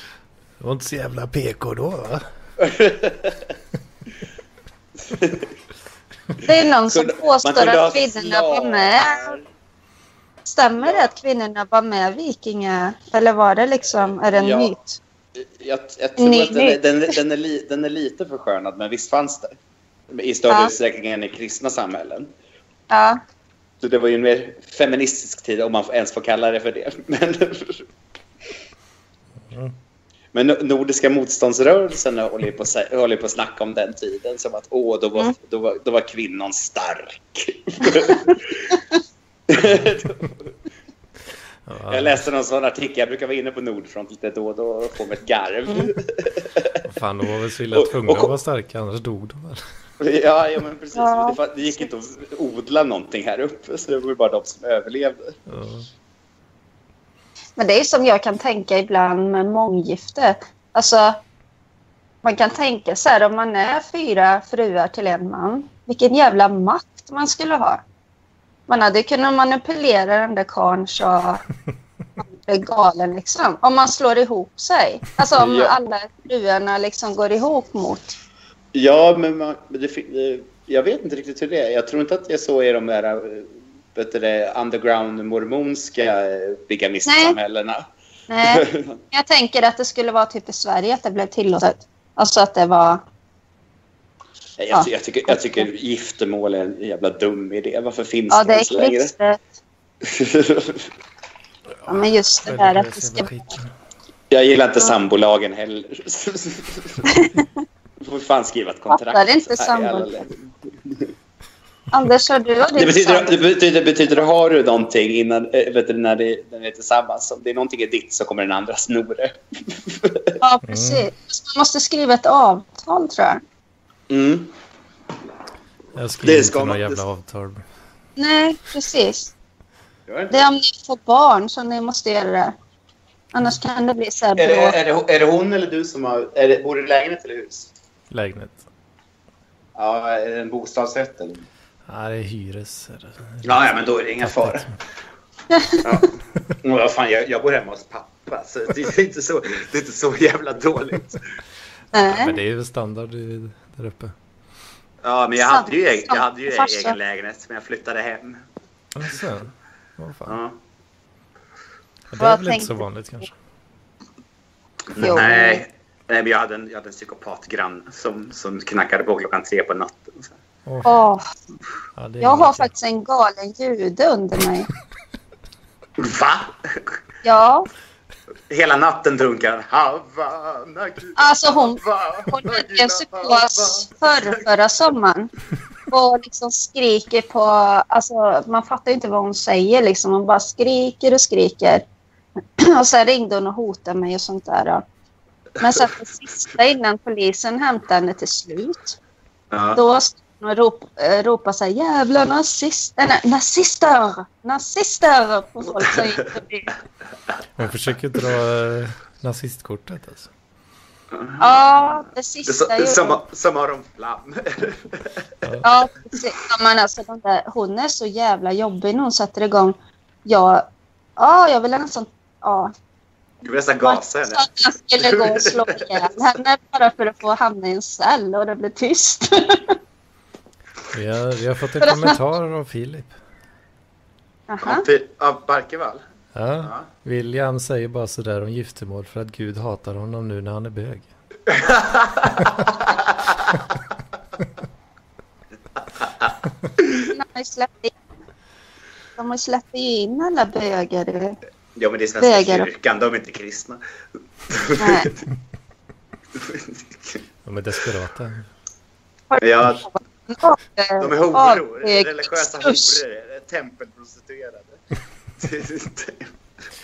Det var inte så jävla PK då va? Det är någon som Kunde- man påstår kunde ha att kvinnorna var med. slavar. Stämmer det att kvinnorna var med vikinga? Eller var det liksom, är det en Ja. myt? Jag, jag tror Nej, att den nej. är, den, är- den, är li, den är lite förskönad, men visst fanns det. I större Ja. utsträckning än i kristna samhällen. Ja. Så det var ju en mer feministisk tid, om man ens får kalla det för det. Men, Mm. men Nordiska motståndsrörelsen håller ju på att sä- håller ju på att snacka om den tiden som att åh, då var, Mm. då var, då var kvinnan stark. Ja, Jag läste någon sån artikel, jag brukar vara inne på Nordfront lite då och då och få mig ett garv. Mm. Fan, de var väl så illa Och- tvungna och- att vara starka, annars dog de väl. Ja, ja men precis. Ja. Det, fa- det gick inte att odla någonting här uppe, så det var ju bara de som överlevde. Ja. Men det är som jag kan tänka ibland med månggifte. Alltså, man kan tänka så här om man är fyra fruar till en man. Vilken jävla makt man skulle ha. Man hade ju kunnat manipulera den där karln så han blev galen liksom. Om man slår ihop sig. Alltså om Ja. alla fruarna liksom går ihop mot. Ja, men man, men det, fin- eh, jag vet inte riktigt hur det är. Jag tror inte att det är så i de där eh, vet du det, underground mormonska eh, bigamistsamhällena. Nej, men jag tänker att det skulle vara typ i Sverige att det blev tillåtet. Alltså att det var... jag, Ja. jag, tycker, jag tycker giftermål är en jävla dum idé. Varför finns Ja, det det är ens längre? kristet. Ja, men just det där att det Religiös ska jävla skit. jag gillar inte sambolagen heller. får fan skriva ett kontrakt. Fattar inte så här i alla sambo- länder. Anders, har du och Det din betyder, det sambo? betyder, betyder det har du någonting innan, eh, vet du, när, det, när ni är tillsammans. Om det är någonting är ditt så kommer den andra sno det. Ja, precis. Fast Man måste skriva ett avtal, tror jag. Mm. Jag skriver Det ska inte man- några jävla det- avtal. Nej, precis. Gör inte Det är om ni får barn som ni måste göra det. Annars kan det bli så här Är det, bråk. är, det, är det hon eller du som har... Är det, bor du i lägenhet eller hus? Lägenhet. Ja, är det en bostadsrätt eller? Nej, det är hyres. är det. Ja, ja men då är det inga faror. Ja. Men vad fan, jag, jag bor hemma hos pappa så det är inte så, det är inte så jävla dåligt. Ja, men Nej. det är ju standard i- där uppe. Ja, men jag hade ju, egen- jag hade ju Farsa. egen lägenhet men jag flyttade hem. Alltså, vad fan. Ja. Ja, Det är Vad väl inte så tänkte- vanligt kanske. Jo. Nej. Nej, men jag hade en, jag hade en psykopatgrann som, som knackade på klockan tre på natten. Åh, Åh, ja, det är jag har olika. faktiskt en galen jude under mig. Va? Ja, Hela natten dunkar han. Havana, gula alltså hon, Havana, hon fick gula en psykos förr, förra sommaren. Och liksom skriker på... Alltså, man fattar ju inte vad hon säger. Liksom. Hon bara skriker och skriker. Och sen ringde hon och hotade mig och sånt där. ja. Men sen det sista innan polisen hämtade henne till slut. Havana. Ja. Då stod hon och rop, eh, ropade så här jävla nazist, äh, na- nazister, nazister på folk som gick förbi. Hon försöker dra eh, nazistkortet alltså. Ja, det Det är sista så- gjorde hon. Som, som har de flam. Ja, precis. Ja, men alltså, de där, hon är så jävla jobbig när hon sätter igång. Ja, ja jag vill ha en sån... Ja. Jag vill nästan Man gasa sa henne. att jag skulle gå och slå ihjäl henne bara för att få hamna i en cell och det blev tyst. Vi har, vi har fått en För att- kommentar av Filip. Aha. Ty- Av Barkevall? Ja. Ja. William säger bara sådär om giftermål för att Gud hatar honom nu när han är bög. De har ju släppt in, de har ju släppt in alla bögar. i- Ja, men det är Svenska Vägar. kyrkan. De är inte kristna. Nej. De är desperata. Har du Ja, någon av- De är av- horor. Religiösa Jesus? horor. är det. Tempelprostituerade.